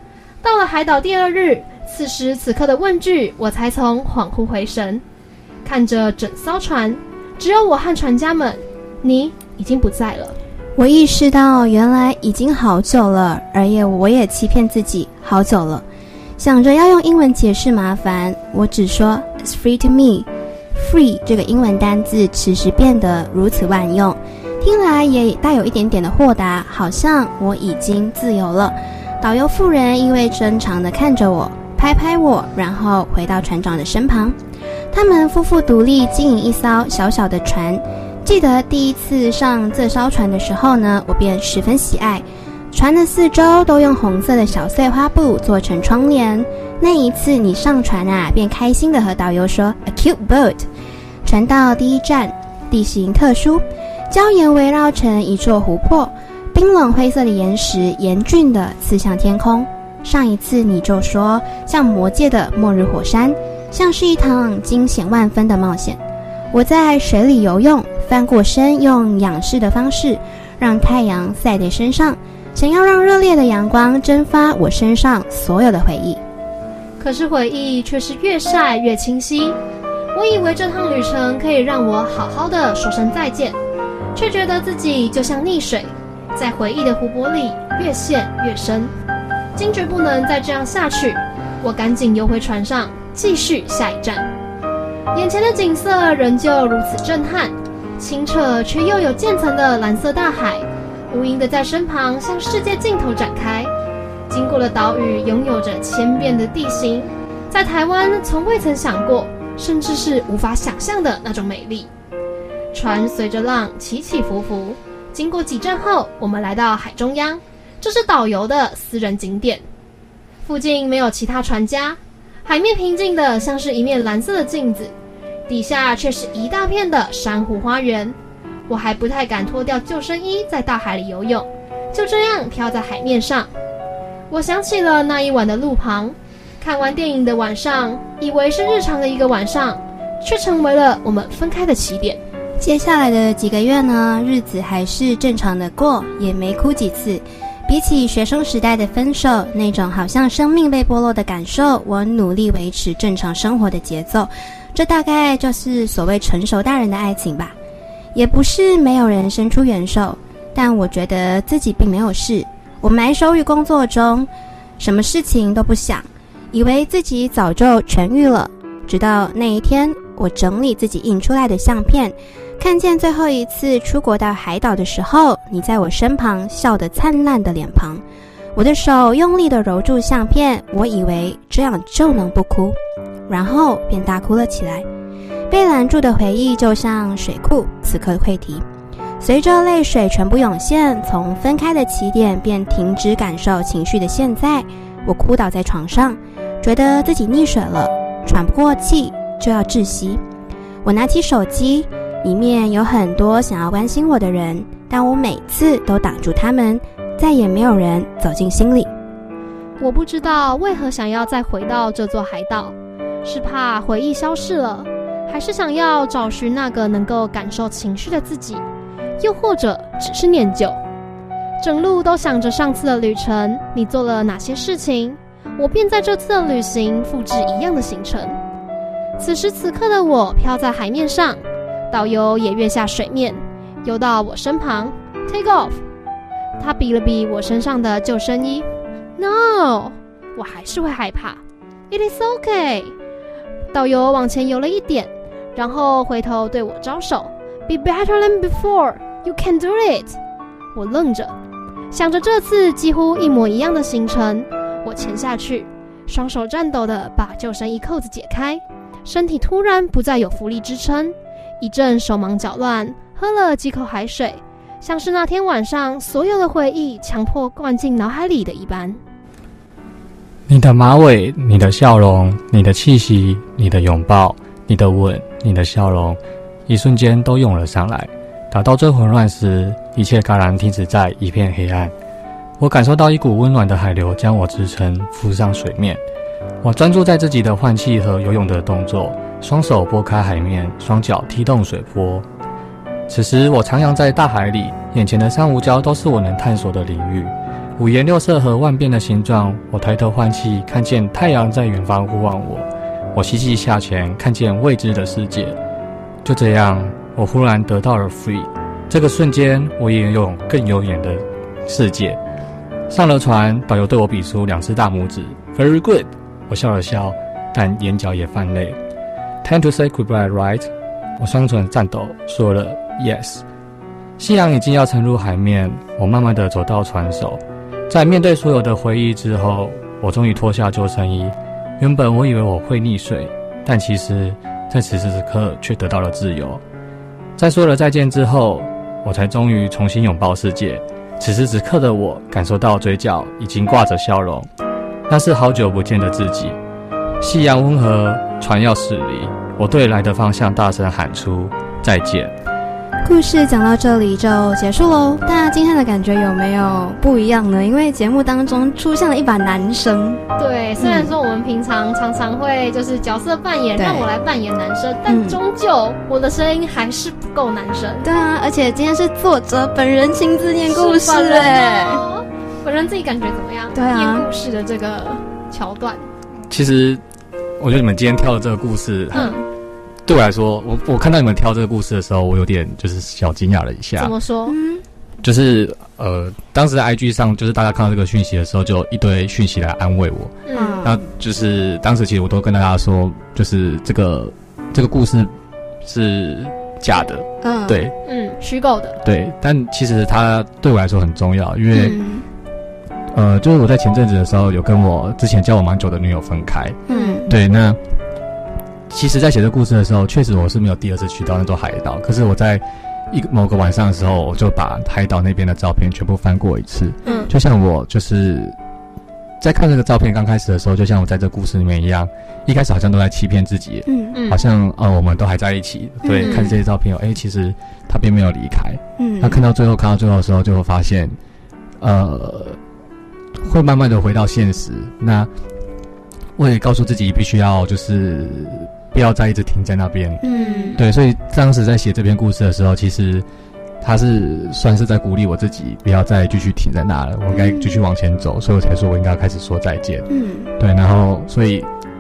到了海岛第二日，此时此刻的问句，我才从恍惚回神，看着整艘船，只有我和船家们，你已经不在了。我意识到，原来已经好久了，而也我也欺骗自己好久了。想着要用英文解释麻烦，我只说 "It's free to me." "Free" 这个英文单字此时变得如此万用，听来也带有一点点的豁达，好像我已经自由了。导游妇人意味深长地看着我，拍拍我，然后回到船长的身旁。他们夫妇独立经营一艘小小的船。记得第一次上这艘船的时候呢，我便十分喜爱。船的四周都用红色的小碎花布做成窗帘。那一次你上船啊，便开心地和导游说 “a cute boat”。船到第一站，地形特殊，礁岩围绕成一座湖泊，冰冷灰色的岩石严峻地刺向天空。上一次你就说像魔界的末日火山，像是一趟惊险万分的冒险。我在水里游泳，翻过身，用仰视的方式让太阳晒在身上。想要让热烈的阳光蒸发我身上所有的回忆，可是回忆却是越晒越清晰。我以为这趟旅程可以让我好好的说声再见，却觉得自己就像溺水，在回忆的湖泊里越陷越深。坚决不能再这样下去，我赶紧游回船上，继续下一站。眼前的景色仍旧如此震撼，清澈却又有渐层的蓝色大海。无垠的在身旁，向世界尽头展开。经过了岛屿，拥有着千变的地形，在台湾从未曾想过，甚至是无法想象的那种美丽。船随着浪起起伏伏，经过几站后，我们来到海中央，这是导游的私人景点。附近没有其他船家，海面平静的像是一面蓝色的镜子，底下却是一大片的珊瑚花园。我还不太敢脱掉救生衣在大海里游泳，就这样漂在海面上。我想起了那一晚的路旁，看完电影的晚上，以为是日常的一个晚上，却成为了我们分开的起点。接下来的几个月呢，日子还是正常的过，也没哭几次。比起学生时代的分手，那种好像生命被剥落的感受，我努力维持正常生活的节奏。这大概就是所谓成熟大人的爱情吧。也不是没有人伸出援手，但我觉得自己并没有事。我埋首于工作中，什么事情都不想，以为自己早就痊愈了。直到那一天，我整理自己印出来的相片，看见最后一次出国到海岛的时候，你在我身旁笑得灿烂的脸庞，我的手用力地揉住相片，我以为这样就能不哭，然后便大哭了起来。被拦住的回忆就像水库，此刻溃堤，随着泪水全部涌现，从分开的起点便停止感受情绪的现在，我哭倒在床上，觉得自己溺水了，喘不过气，就要窒息。我拿起手机。里面有很多想要关心我的人，但我每次都挡住他们，再也没有人走进心里。我不知道为何想要再回到这座海岛，是怕回忆消逝了，还是想要找寻那个能够感受情绪的自己，又或者只是念旧？整路都想着上次的旅程，你做了哪些事情，我便在这次的旅行复制一样的行程。此时此刻的我飘在海面上。导游也跃下水面，游到我身旁，take off。他比了比我身上的救生衣，no，我还是会害怕。It is okay。导游往前游了一点，然后回头对我招手，be better than before。You can do it。我愣着，想着这次几乎一模一样的行程。我潜下去，双手颤抖的把救生衣扣子解开，身体突然不再有浮力支撑。一阵手忙脚乱，喝了几口海水，像是那天晚上所有的回忆强迫灌进脑海里的一般。你的马尾，你的笑容，你的气息，你的拥抱，你的吻，你的笑容，一瞬间都涌了上来。打到最混乱时，一切戛然停止在一片黑暗。我感受到一股温暖的海流将我支撑浮上水面。我专注在自己的换气和游泳的动作。双手拨开海面，双脚踢动水波。此时，我徜徉在大海里，眼前的珊瑚礁都是我能探索的领域。五颜六色和万变的形状，我抬头换气，看见太阳在远方呼唤我。我吸气下潜，看见未知的世界。就这样，我忽然得到了 free。这个瞬间，我也拥有更悠远的世界。上了船，导游对我比出两只大拇指，very good。我笑了笑，但眼角也泛泪。Time to say goodbye, right？我双唇颤抖，说了 yes。夕阳已经要沉入海面，我慢慢的走到船首，在面对所有的回忆之后，我终于脱下救生衣。原本我以为我会溺水，但其实，在此时此刻却得到了自由。在说了再见之后，我才终于重新拥抱世界。此时此刻的我，感受到嘴角已经挂着笑容，那是好久不见的自己。夕阳温和，船要驶离，我对来的方向大声喊出再见。故事讲到这里就结束喽。大家今天的感觉有没有不一样呢？因为节目当中出现了一把男生。对，虽然说我们平常常常会就是角色扮演，让我来扮演男生，但终究我的声音还是不够男生。对啊，而且今天是作者本人亲自念故事哎，本人自己感觉怎么样？对啊，念故事的这个桥段，其实。我觉得你们今天跳的这个故事，嗯，对我来说，我我看到你们挑这个故事的时候，我有点就是小惊讶了一下。怎么说？嗯，就是呃，当时 I G 上就是大家看到这个讯息的时候，就一堆讯息来安慰我。嗯，那就是当时其实我都跟大家说，就是这个这个故事是假的。嗯，对，嗯，虚构的。对，但其实它对我来说很重要，因为。呃，就是我在前阵子的时候，有跟我之前交往蛮久的女友分开。嗯，对。那其实，在写这故事的时候，确实我是没有第二次去到那座海岛。可是我在一个某个晚上的时候，我就把海岛那边的照片全部翻过一次。嗯，就像我就是在看这个照片刚开始的时候，就像我在这故事里面一样，一开始好像都在欺骗自己。嗯嗯，好像呃，我们都还在一起。对，看这些照片，哎，其实他并没有离开。嗯，那看到最后，看到最后的时候，就会发现，呃。会慢慢的回到现实。那我也告诉自己，必须要就是不要再一直停在那边。嗯，对。所以当时在写这篇故事的时候，其实他是算是在鼓励我自己，不要再继续停在那了。我应该继续往前走，所以我才说我应该要开始说再见。嗯，对。然后，所以